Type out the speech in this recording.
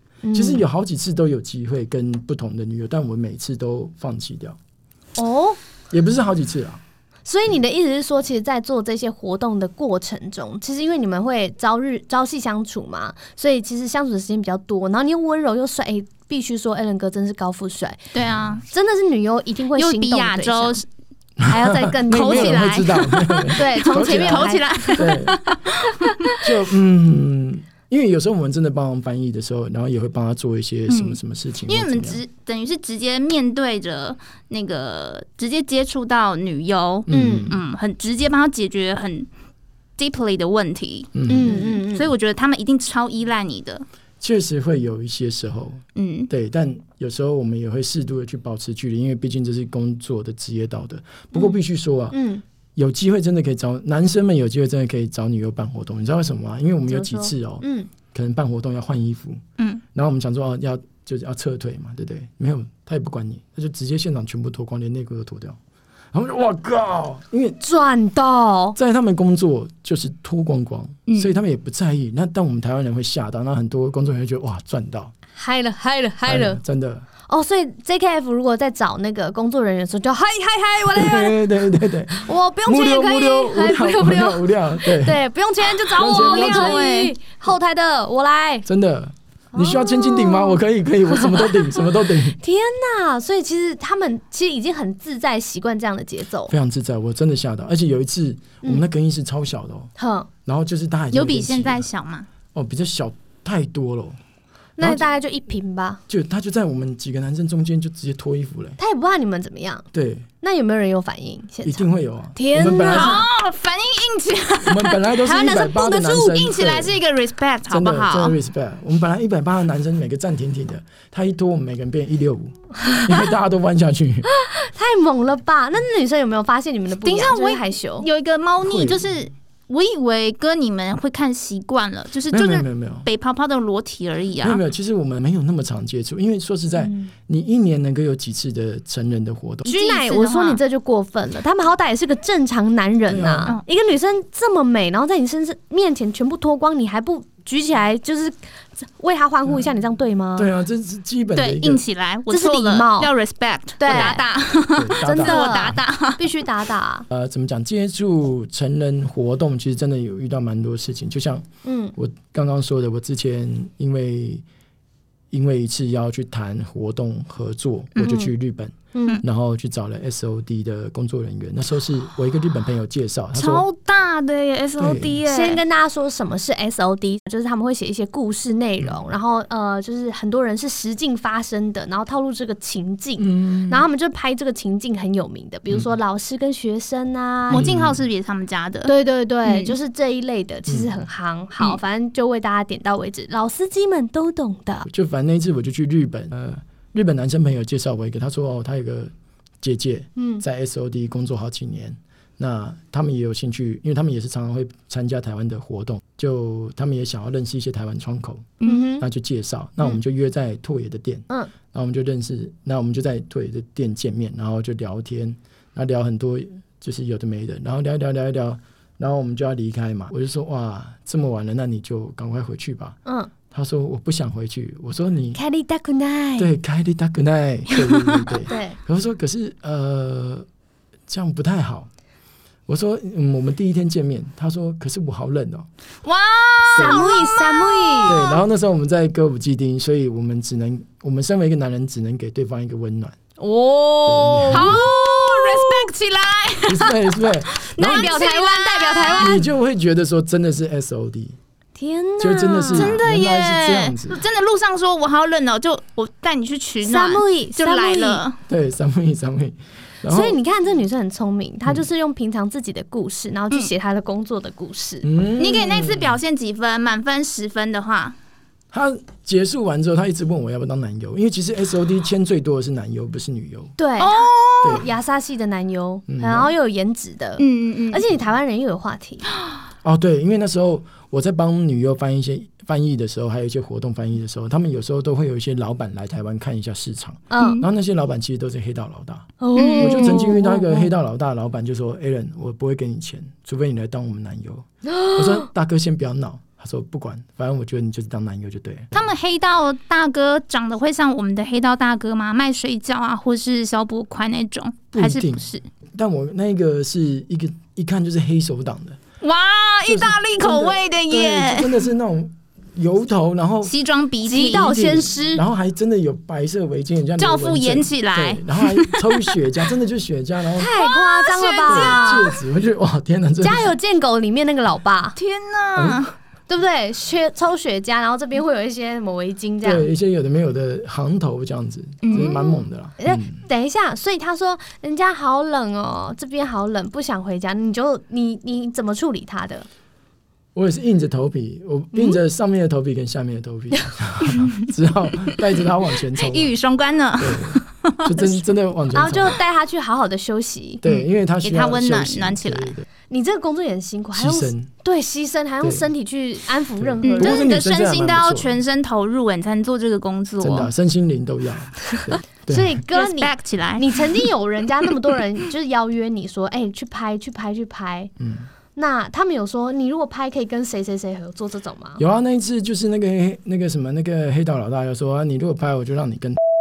嗯其实有好几次都有机会跟不同的女友，但我每次都放弃掉，哦，也不是好几次啊，所以你的意思是说，其实，在做这些活动的过程中，其实因为你们会朝日朝夕相处嘛，所以其实相处的时间比较多，然后你又温柔又帅，哎、必须说 a l 哥真是高富帅，对啊，真的是女优一定会又心比动的亚对洲象还要再更没抠没有嗯起人来会，知道， 对，从前面口起来，对，就嗯。因为有时候我们真的帮忙翻译的时候，然后也会帮他做一些什么什么事情或因为怎我么样，们直等于是直接面对着那个直接接触到女优，嗯嗯，很直接帮她解决很 deeply 的问题，嗯，嗯嗯嗯，所以我觉得他们一定超依赖你的，确实会有一些时候，嗯，对，但有时候我们也会适度的去保持距离，因为毕竟这是工作的职业道德。不过必须说啊，嗯有机会真的可以找男生们，有机会真的可以找女优办活动，你知道为什么吗？因为我们有几次哦，嗯，可能办活动要换衣服，嗯，然后我们想说哦要就是要撤退嘛，对不对？没有，他也不管你，他就直接现场全部脱光，连内裤都脱掉。然后我就哇靠，因为赚到，在他们工作就是脱光光，嗯所以他们也不在意。那但我们台湾人会吓到，那很多工作人员就觉得哇赚到，嗨了嗨了嗨了，真的，哦，所以 JKF 如果在找那个工作人员的时候，就嗨嗨嗨，我 来，对对对对，我哎不用无钱也聊可无聊以，无嗨不聊用无不用聊。无聊，对，对，不用钱就找不用钱我，不我用可钱以。后台的我来。真的。你需要千斤顶吗？哦我可以，可以，我什么都 顶，什么都顶，天哪！所以其实他们其实已经很自在习惯这样的节奏。非常自在。我真的吓到，而且有一次我嗯们那更衣室超小的哦，哼，然后就是大家已经有比点起现在了小吗？哦比较小太多了哦，然那后就大概就一瓶吧。就他就在我们几个男生中间就直接脱衣服了。他也不怕你们怎么样。对，那有没有人有反应？现一场定会有啊！天我们本来是，哦，反应硬起来，我们本来都是台湾一男百生八绷的得男住，生，硬起来是对一个 respect，好真不的好真的？respect。我们本来一百八的男生，每个站挺挺的，他一拖，我们每个人变一六 五，因为大家都弯下去。太猛了吧？那女生有没有发现你们的不一样？等一下就会我也害羞。有一个猫腻，会就是我以为哥你们会看习惯了，就是没就有没有是没有没有北泡泡的裸体而已没有啊没。有，其实我们没有那么常接触，因为说实在，嗯你一年能够有几次的成人的活动？居一进奶，一次我的话说你这就过分了。他们好歹也是个正常男人呐、对啊一个女生这么美，然后在你身上面前全部脱光，你还不举起来就是为她欢呼一下，你这样对吗？对啊，这是基本的嗯对，一硬个起来，我这是错了礼貌，要 respect，对我打打，对搭真的自档我打打。必须打打。呃，怎么讲？接触成人活动，其实真的有遇到蛮多事情。就像嗯，我刚刚说的，我之前因为因为一次要去谈活动合作，我就去日本，嗯然后去找了 SOD 的工作人员。那时候是我一个日本朋友介绍，他说超大的耶，SOD 耶，先跟大家说什么是 SOD，就是他们会写一些故事内容，然后呃，就是很多人是实境发生的，然后套路这个情境，嗯然后他们就拍这个情境很有名的，比如说老师跟学生啊，魔镜号是不是也是他们家的？对对对，嗯就是这一类的，其实很夯。好，反正就为大家点到为止，老司机们都懂的。就反正那一次我就去日本，呃，日本男生朋友介绍我一个，他说哦，他有个姐姐嗯在 SOD 工作好几年，那他们也有兴趣，因为他们也是常常会参加台湾的活动，就他们也想要认识一些台湾窗口，嗯哼，那就介绍，那我们就约在拓野的店，嗯那我们就认识，那我们就在拓野的店见面，然后就聊天，然后聊很多就是有的没的，然后聊一聊聊一聊，然后我们就要离开嘛，我就说哇，这么晚了，那你就赶快回去吧。嗯他说我不想回去，我说你凯 a 大 i 奈，对，开的大 good night，对对对对。对，我说可是呃，这样不太好。我说嗯，我们第一天见面，他说可是我好冷哦。哇，啊萨木伊萨木伊，对，然后那时候我们在歌舞伎町，所以我们只能，我们身为一个男人，只能给对方一个温暖。 哦，好，respect 起来，是不是？是不是？然代后表台湾，代表台湾，你就会觉得说，真的是 S O D，天哪，就真的是嗯真的原来是这耶样子，真的路上说我好冷哦，就我带你去取萨暖，木伊就来。了。对，三妹三妹。然后嗯所以你看，这女生很聪明，她就是用平常自己的故事，然后去写她的工作的故事。嗯你给那次表现几分？满分十分的话，他结束完之后，他一直问我要不要当男优，因为其实 S O D 签最多的是男优，不是女优。对，对，亚莎系的男优，嗯然后又有颜值的，嗯嗯而且你台湾人又有话题，哦，对，因为那时候我在帮女优翻译一些翻译的时候，还有一些活动翻译的时候，他们有时候都会有一些老板来台湾看一下市场，嗯，然后那些老板其实都是黑道老大。哦嗯我就曾经遇到一个黑道老大，老板就说：“Aaron，我不会给你钱，除非你来当我们男优。” 我说：“大哥，先不要闹。”他说：“不管，反正我觉得你就是当男优就对了。他们黑道大哥长得会像我们的黑道大哥吗？卖水饺啊，或是小波块那种，不一定还是不是？”但我那个是一个一看就是黑手党的，哇，就是意大利口味的对，就耶，真的是那种油头，然后西装笔极挺，道先师，然后还真的有白色围巾，人家教父演起来对，，然后还抽雪茄，真的就是雪茄，然后太夸张了吧！戒指，我觉得哇，天哪，真的家有贱狗里面那个 老爸，天哪！对不对？雪抽雪茄，然后这边会有一些某围巾这样。对一些有的没有的行头这样子，嗯真的蛮猛的啦。哎、嗯等一下，所以他说人家好冷哦，这边好冷，不想回家，你就你你怎么处理他的？我也是硬着头皮，我硬着上面的头皮跟下面的 头皮，只好带着他往前冲啊。一语双关呢，对，就真真的往前然后就冲。带他去好好的休息。对，因为他需给他要温暖休息暖起来对对对你这个工作也很辛苦，还牺哦用牲。对牺牲，还用对身体去安抚任何嗯，不就是过这人。你的女生身真的还蛮不错的心都要全身投入，欸你才能做这个工真的作啊。身心灵都要。对对所以哥，你，respect 起来，你曾经有人家那么多人就是邀约你说，哎、去拍去拍去拍，嗯那他们有说你如果拍可以跟谁谁谁合作这种吗？有啊，那一次就是那个黑那个什么那个黑道老大就说、啊你如果拍我就让你跟，